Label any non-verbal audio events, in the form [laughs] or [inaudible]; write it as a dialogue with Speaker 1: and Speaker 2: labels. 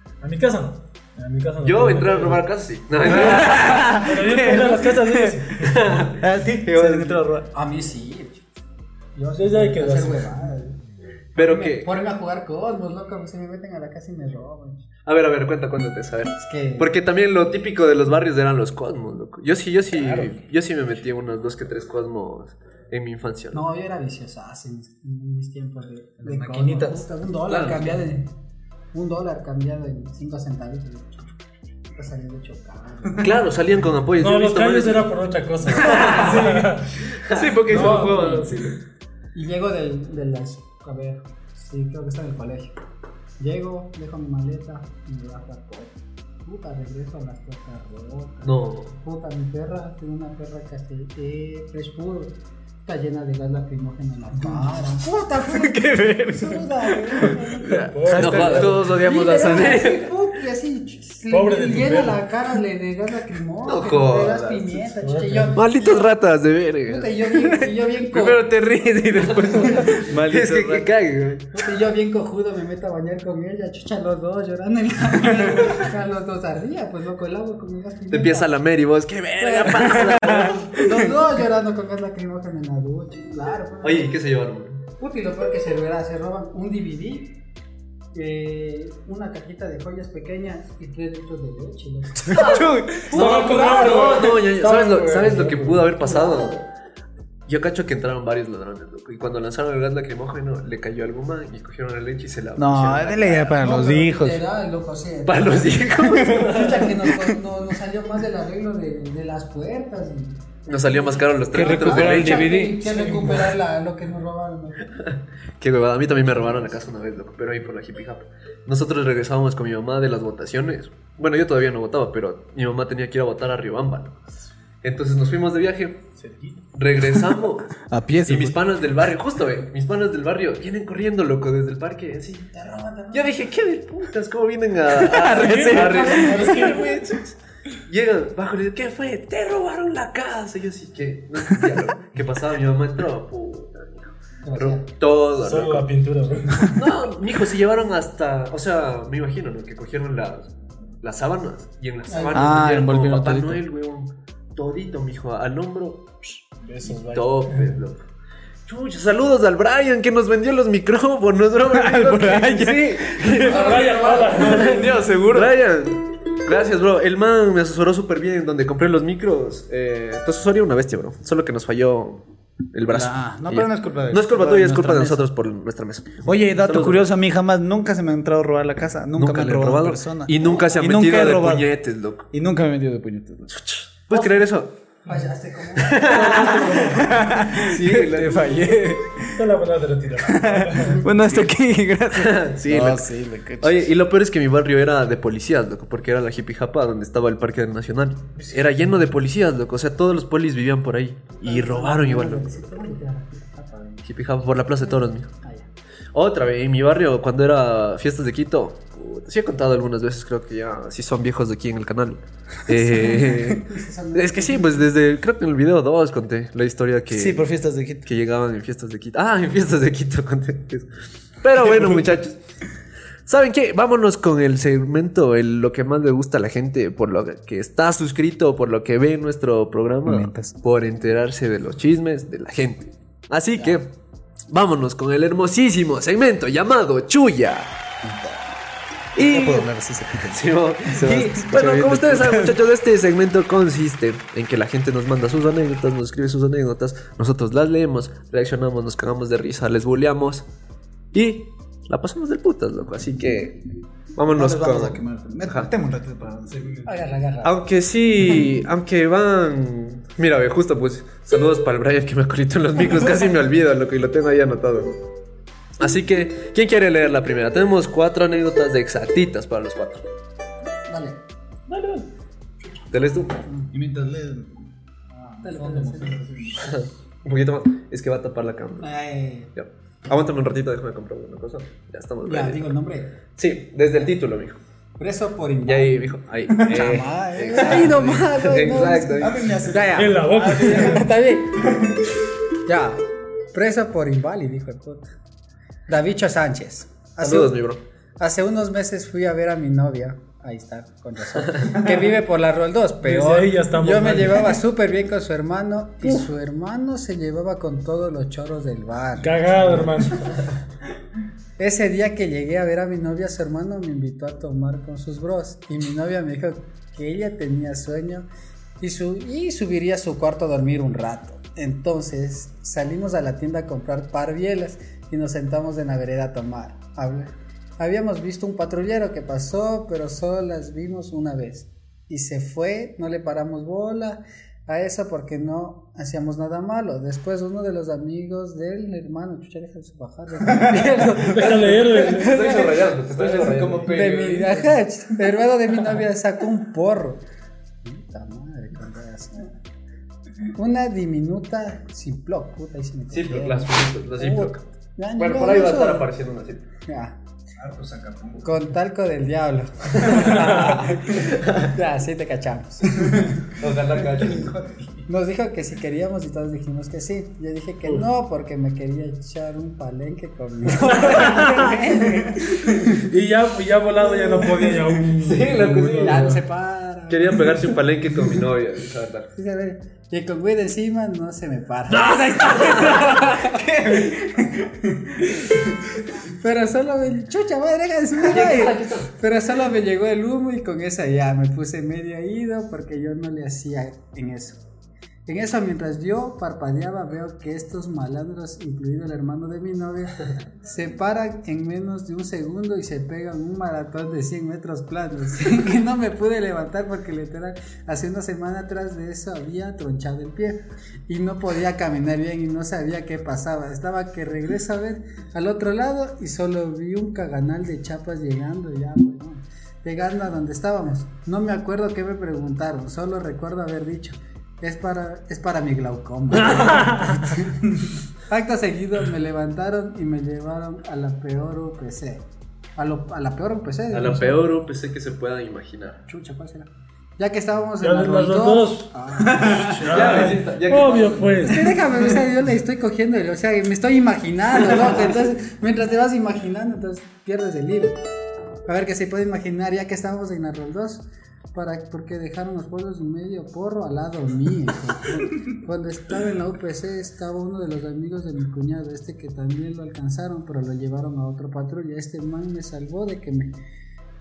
Speaker 1: A mi casa no. A mi casa no.
Speaker 2: Yo entré a robar casas, sí. No, no.
Speaker 1: Pero yo entré a las casas de
Speaker 3: [laughs]
Speaker 1: ellos.
Speaker 3: A ti, se han entrado a robar.
Speaker 4: A mí sí.
Speaker 1: Yo sé ya que las-
Speaker 4: Hacer huevadas.
Speaker 2: [laughs] Pero
Speaker 4: Me-
Speaker 2: que.
Speaker 4: Ponme a jugar cosmos, loco. Se me meten a la casa y me roban.
Speaker 2: A ver, a ver, cuenta, cuéntate, a ver.
Speaker 4: Es que.
Speaker 2: Porque también lo típico de los barrios eran los cosmos, loco. Yo sí, yo sí, yo sí me metí unos dos que tres cosmos en mi infancia. ¿no?
Speaker 4: No, yo era viciosa en en mis tiempos de, de cosmos,
Speaker 3: maquinitas.
Speaker 4: puta, un dólar
Speaker 2: Claro.
Speaker 4: cambiado en. Un dólar cambiado en 5 centavos. Está saliendo chocado.
Speaker 2: Claro, salían con apoyo. Yo
Speaker 1: No,
Speaker 2: he
Speaker 1: los
Speaker 2: visto
Speaker 1: callos
Speaker 2: varios-
Speaker 1: era por otra cosa. [laughs] Sí.
Speaker 2: [laughs] Sí, porque
Speaker 1: No,
Speaker 2: son juegos,
Speaker 1: no.
Speaker 2: sí.
Speaker 4: Y llego del, de las. A ver, sí, creo que está en el colegio. Llego, dejo mi maleta y me bajo al coche. Puta, regreso a las puertas rotas.
Speaker 2: No.
Speaker 4: Puta, mi perra, tengo una perra castell... eh, fresh food. Está llena de gas lacrimógeno en la cara. [laughs] Puta, fue. ¡Qué verga!
Speaker 2: No, jodas, todos odiamos a San
Speaker 4: así, puta, y así, le-
Speaker 1: Pobre
Speaker 4: le
Speaker 1: de tu
Speaker 4: llena
Speaker 1: perra.
Speaker 4: la cara le de gas lacrimógeno,
Speaker 2: No
Speaker 4: le
Speaker 2: jodas.
Speaker 4: das pimienta, chucha, y yo,
Speaker 2: [laughs] Malditos ratas de
Speaker 4: puta,
Speaker 2: verga.
Speaker 4: y yo bien, y yo bien, co-
Speaker 2: Primero te ríes y después. [laughs]
Speaker 3: Malditos
Speaker 2: es que, que
Speaker 3: ratas.
Speaker 2: cague, güey.
Speaker 4: puta, y yo bien cojudo me meto a bañar con ella, chucha, los dos llorando en la [laughs] a los dos arriba, pues loco, el agua con mi gas pimienta.
Speaker 2: Te empieza a lamer y vos, qué verga pasa.
Speaker 4: Los dos llorando con gas lacrimógeno en la ducha, claro. pues.
Speaker 2: Oye, ¿y ¿qué se llevaron? güey?
Speaker 4: Puta, y lo peor que se verá, se roban un DVD, eh, una cajita de joyas pequeñas y tres litros de leche. loco.
Speaker 1: No,
Speaker 2: No,
Speaker 1: claro,
Speaker 2: no,
Speaker 1: güey.
Speaker 2: no, ya- ya,
Speaker 1: Estaba
Speaker 2: ¿sabes, lo,
Speaker 1: güey,
Speaker 2: ¿sabes lo que
Speaker 1: güey.
Speaker 2: pudo haber pasado? Yo cacho que entraron varios ladrones, loco. Y cuando lanzaron el gas lacrimógeno, le cayó al man y cogieron la leche y se la.
Speaker 3: No,
Speaker 2: pusieron en la
Speaker 3: dele ya para
Speaker 4: No,
Speaker 3: los
Speaker 4: pero eh,
Speaker 3: hijos.
Speaker 4: Literal, loco, o sea,
Speaker 2: Para [laughs] los hijos.
Speaker 4: chucha que nos, nos- nos salió más del arreglo de, de las puertas. y-
Speaker 2: Nos salió más caro los tres
Speaker 3: Que
Speaker 2: litros de
Speaker 3: recuperar el
Speaker 2: leche.
Speaker 4: Chucha,
Speaker 3: DVD.
Speaker 4: Que, que recuperar la- lo que nos robaron. loco.
Speaker 2: Qué huevada. A mí también me robaron la casa una vez, loco. Pero ahí por la hippie hop. Nosotros regresábamos con mi mamá de las votaciones. Bueno, yo todavía no votaba, pero mi mamá tenía que ir a votar a Riobamba. ¿no? Entonces nos fuimos de viaje. [laughs] Regresamos.
Speaker 3: A pies.
Speaker 2: Y mis panas del barrio, justo, güey, mis panas del barrio vienen corriendo, loco, desde el parque, así. Yo dije, qué de putas, cómo vienen a, [laughs] a, recibir, a recibir, güey? Llegan, bajo, le dicen, ¿qué fue? Te robaron la casa. Y yo así, ¿qué? No entendía, loco. ¿Qué pasaba? Mi mamá entró, puta, mijo. Pero todo,
Speaker 1: Solo
Speaker 2: loco.
Speaker 1: la pintura, güey.
Speaker 2: No, mijo, se llevaron hasta, o sea, me imagino, ¿no? Que cogieron las, las sábanas. Y en las sábanas
Speaker 3: Ah,
Speaker 2: metieron como
Speaker 3: envolvieron
Speaker 2: Papá
Speaker 3: todito.
Speaker 2: Noel, weón. Todito, mijo, al hombro,
Speaker 1: Besos, bye.
Speaker 2: Topes, loco. Chucha, saludos al Brian que nos vendió los micrófonos,
Speaker 3: [laughs]
Speaker 2: bro. al Brian. Sí.
Speaker 1: Vaya, hola.
Speaker 2: vendió, seguro. Brian. Gracias, bro. El man me asesoró súper bien donde compré los micros. Eh, tu asesoría una bestia, bro. Solo que nos falló el brazo.
Speaker 3: Nah, Ah, no,
Speaker 2: Y
Speaker 3: pero
Speaker 2: ya.
Speaker 3: no es culpa de-
Speaker 2: No es culpa tuya, es culpa de
Speaker 3: nuestra
Speaker 2: nosotros por nuestra mesa.
Speaker 3: Oye, dato
Speaker 2: Saludos.
Speaker 3: curioso, a mí jamás nunca se me ha entrado a robar la casa. Nunca, me ha
Speaker 2: le he
Speaker 3: robado,
Speaker 2: robado.
Speaker 3: persona.
Speaker 2: Y nunca se ha
Speaker 3: Y nunca
Speaker 2: metido
Speaker 3: he
Speaker 2: de
Speaker 3: robado.
Speaker 2: puñetes, loco.
Speaker 3: Y nunca me he metido de
Speaker 2: [laughs]
Speaker 3: puñetos.
Speaker 2: ¿Puedes creer eso? [laughs]
Speaker 4: Fallaste como.
Speaker 3: Sí, le fallé.
Speaker 1: Te la van a retirar.
Speaker 3: [laughs] Bueno, hasta aquí, gracias.
Speaker 2: Sí,
Speaker 3: No,
Speaker 2: loco.
Speaker 3: sí, le cacho.
Speaker 2: Oye, y lo peor es que mi barrio era de policías, loco, porque era la hippie japa donde estaba el parque nacional. Era lleno de policías, loco, o sea, todos los polis vivían por ahí. Y robaron igual, loco. Hippie japa por la Plaza de Toros, mijo. Otra vez, en mi barrio, cuando era fiestas de Quito, puta, sí he contado algunas veces, creo que ya sí son viejos de aquí en
Speaker 3: [laughs]
Speaker 2: el canal. Eh, [laughs] es que sí, pues desde, creo que en el video 2 conté la historia que...
Speaker 3: Sí, por fiestas de Quito.
Speaker 2: que llegaban en fiestas de Quito. Ah, en fiestas de Quito. [laughs] conté eso. Pero bueno, muchachos. ¿Saben qué? Vámonos con el segmento, el- lo que más le gusta a la gente, por lo que está suscrito, por lo que ve en nuestro programa,
Speaker 3: Comentas.
Speaker 2: por enterarse de los chismes de la gente. Así que vámonos con el hermosísimo segmento llamado Chuya. Y
Speaker 3: No puedo hablar así, se quita.
Speaker 2: Sí, no.
Speaker 3: Se va a
Speaker 2: Y,
Speaker 3: escuchar
Speaker 2: bueno,
Speaker 3: bien
Speaker 2: como ustedes saben,
Speaker 3: complicado.
Speaker 2: muchachos, este segmento consiste en que la gente nos manda sus anécdotas, nos escribe sus anécdotas, nosotros las leemos, reaccionamos, nos cagamos de risa, les bulleamos y la pasamos del putas, loco. Así que vámonos
Speaker 3: Nos vamos
Speaker 2: con-
Speaker 3: a quemar.
Speaker 2: Ajá.
Speaker 3: Metemos un ratito para seguir.
Speaker 4: Agarra, agarra.
Speaker 3: [laughs]
Speaker 2: Aunque sí, aunque van. Mira, ve, justo pues. Saludos para el Brian que me acolitó en los micros. Casi me olvido, loco, y lo tengo ahí anotado. Así que, ¿quién quiere leer la primera? Tenemos cuatro anécdotas exactitas para los cuatro.
Speaker 4: Dale.
Speaker 2: ¿Te lees tú?
Speaker 3: Y mientras leen.
Speaker 4: Dale, pues, dale.
Speaker 2: Un poquito más. Es que va a tapar la cámara.
Speaker 4: Ay, pues,
Speaker 2: Ya. Aguántame un ratito, déjame comprar una cosa. Ya estamos
Speaker 4: Ya,
Speaker 2: ready.
Speaker 4: digo el nombre.
Speaker 2: Sí, desde el título, mijo.
Speaker 4: Preso por
Speaker 2: Y
Speaker 4: invadir.
Speaker 2: ahí, mijo.
Speaker 4: [laughs]
Speaker 2: Ahí. Eh,
Speaker 4: Ay, no más.
Speaker 2: Exacto.
Speaker 1: [laughs] en
Speaker 4: [laughs]
Speaker 1: la boca.
Speaker 4: Está bien. [laughs] Ya. Preso por inválido, hijo de puta. Davicho Sánchez. Hace,
Speaker 2: Saludos, mi bro.
Speaker 4: hace unos meses fui a ver a mi novia. Ahí está, con razón. Que vive por la Rual 2. Peor.
Speaker 1: Desde ahí ya estamos
Speaker 4: Yo me
Speaker 1: mal.
Speaker 4: llevaba súper bien con su hermano. Y su hermano se llevaba con todos los choros del bar.
Speaker 1: Cagado, hermano.
Speaker 4: Ese día que llegué a ver a mi novia, su hermano me invitó a tomar con sus bros y mi novia me dijo que ella tenía sueño y, su- y subiría a su cuarto a dormir un rato. Entonces salimos a la tienda a comprar par bielas y nos sentamos en la vereda a tomar. Habla- Habíamos visto un patrullero que pasó, pero solo las vimos una vez. Y se fue, no le paramos bola a eso porque no hacíamos nada malo. Después uno de los amigos del hermano, chucha, deja de bajar.
Speaker 1: Déjale leer.
Speaker 2: Te estoy subrayando, te estoy subrayando.
Speaker 4: De mi, ajá, el hermano de mi novia sacó un porro. Puta madre, con razón. Una diminuta Ziploc, puta, ahí se me cayó.
Speaker 2: Ziploc, las las las Ziploc.
Speaker 4: Puta, ya, ni
Speaker 2: Bueno, por
Speaker 4: veo
Speaker 2: ahí va a
Speaker 4: eso.
Speaker 2: estar apareciendo una Ziploc.
Speaker 4: Ya. Con talco
Speaker 2: [laughs]
Speaker 4: del diablo. ya, así te cachamos.
Speaker 2: Ojalá cache.
Speaker 4: Nos dijo que si queríamos y todos dijimos que sí. Yo dije que no porque me quería echar un palenque
Speaker 2: [laughs]
Speaker 4: conmigo.
Speaker 1: Y ya, ya volado ya no podía ya.
Speaker 2: Sí, la
Speaker 4: ya no
Speaker 2: cocina.
Speaker 4: se para.
Speaker 2: Quería pegarse un palenque con mi novia, la verdad.
Speaker 4: Sí, se ve. Y con güey de encima no se me para. Pero solo me. Chucha madre, deja de subir, güey. Pero solo me llegó el humo y con esa ya me puse medio ido porque yo no le hacía en eso. En eso, mientras yo parpadeaba, veo que estos malandros, incluido el hermano de mi novia, se paran en menos de un segundo y se pegan un maratón de 100 metros planos. [laughs] que no me pude levantar porque literal, hace una semana atrás de eso había tronchado el pie y no podía caminar bien y no sabía qué pasaba. Estaba que regreso a ver al otro lado y solo vi un caganal de chapas llegando ya, bueno, llegando a donde estábamos. No me acuerdo qué me preguntaron, solo recuerdo haber dicho. Es para, es para
Speaker 2: [laughs]
Speaker 4: mi glaucoma. Acto seguido me levantaron y me llevaron a la peor UPC. A, lo- a la peor UPC.
Speaker 2: A
Speaker 4: no
Speaker 2: la
Speaker 4: sé.
Speaker 2: peor UPC que se puedan imaginar.
Speaker 4: Chucha, ¿cuál será? Ya que estábamos
Speaker 1: Ya
Speaker 4: en la
Speaker 1: ves las
Speaker 4: Roldós-
Speaker 1: dos.
Speaker 4: Ah.
Speaker 2: Ya, ya, ya que-
Speaker 1: Obvio, pues.
Speaker 4: Es que déjame, o sea, yo le estoy cogiendo, o sea, me estoy imaginando, loco. Entonces, mientras te vas imaginando, entonces pierdes el libro. A ver, que se puede imaginar, ya que estábamos en la Roldós, para, porque dejaron los pueblos y medio porro al lado mío. hijo. Cuando estaba en la UPC, estaba uno de los amigos de mi cuñado, este que también lo alcanzaron, pero lo llevaron a otro patrulla. [laughs] Este man me salvó de que me.